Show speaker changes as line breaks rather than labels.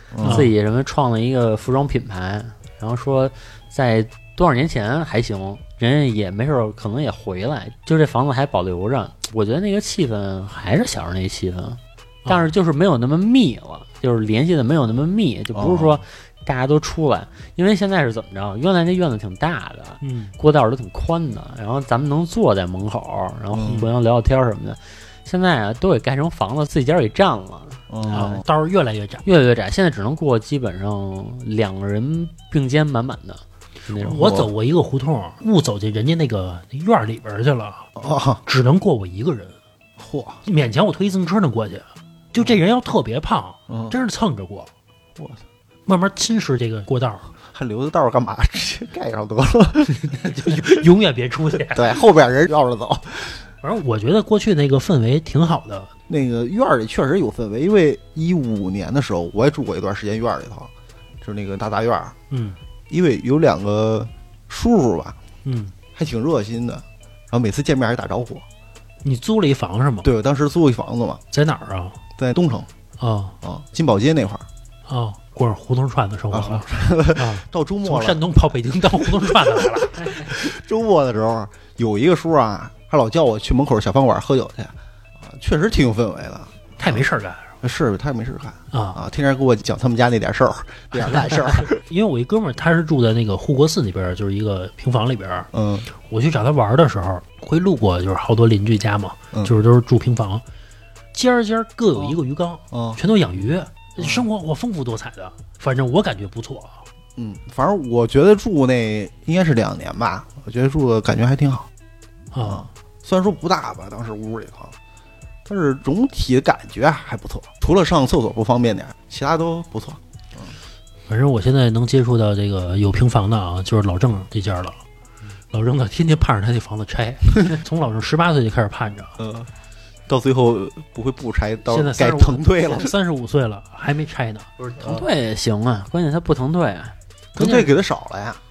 嗯
啊
自己什么创了一个服装品牌，然后说在多少年前还行，人家也没事儿，可能也回来，就这房子还保留着。我觉得那个气氛还是小时候那气氛，
啊
但是就是没有那么密了，就是联系的没有那么密，就不是说大家都出来，因为现在是怎么着？原来那院子挺大的，
嗯
过道儿都挺宽的，然后咱们能坐在门口儿，然后互相聊聊天儿什么的。现在啊，都给盖成房子，自己家儿给占了，
啊
嗯，
道儿越来越窄。
越来越窄，现在只能过基本上两个人并肩满满的那种。
我走过一个胡同，误走进人家那个那院儿里边儿去了，
啊，
只能过我一个人，
嚯，
勉强我推自行车能过去。就这人要特别胖，
嗯，
真是蹭着过。
我操
慢慢侵蚀这个过道儿，
还留着道儿干嘛？ 直接盖上得了。
永 远别出去。
对，后边人绕着走。
反正我觉得过去那个氛围挺好的，
那个院儿里确实有氛围，因为一五年的时候我也住过一段时间院儿里头，就是那个大杂院儿，
嗯
因为有两个叔叔吧，
嗯。
还挺热心的，然后每次见面还打招呼。
你租了一房是吗？
对，我当时租一房子嘛，
在哪儿啊？
在东城
啊
啊，金宝街那块儿。
啊，过上胡同串子生活了 啊！
到周末
从
了，
山东跑北京当胡同串子来了。
周末的时候有一个叔啊，还老叫我去门口小饭馆喝酒去，啊，确实挺有氛围的。
太没事儿干
是，他也没事干
啊！
啊，天天给我讲他们家那点事儿， 那点烂 事儿。
因为我一哥们儿，他是住在那个护国寺那边儿，就是一个平房里边儿。
嗯
我去找他玩儿的时候，会路过就是好多邻居家嘛，
嗯
就是都是住平房，尖儿尖儿各有一个鱼缸，嗯
嗯
全都养鱼，生活我丰富多彩的，反正我感觉不错。啊
嗯，反正我觉得住那应该是两年吧，我觉得住的感觉还挺好。
啊，
虽然说不大吧，当时屋里头，但是总体感觉还不错。除了上厕所不方便点儿，其他都不错。
反正我现在能接触到这个有平房的啊，就是老郑这家了。老郑呢，天天盼着他那房子拆， 从老郑十八岁就开始盼 着，
嗯，到最后不会不拆，到
呃现在
该
35
腾退了。
三十嗯五岁了还没拆呢。
不是腾退也行啊，关键他不腾退啊，
腾退给的少了呀。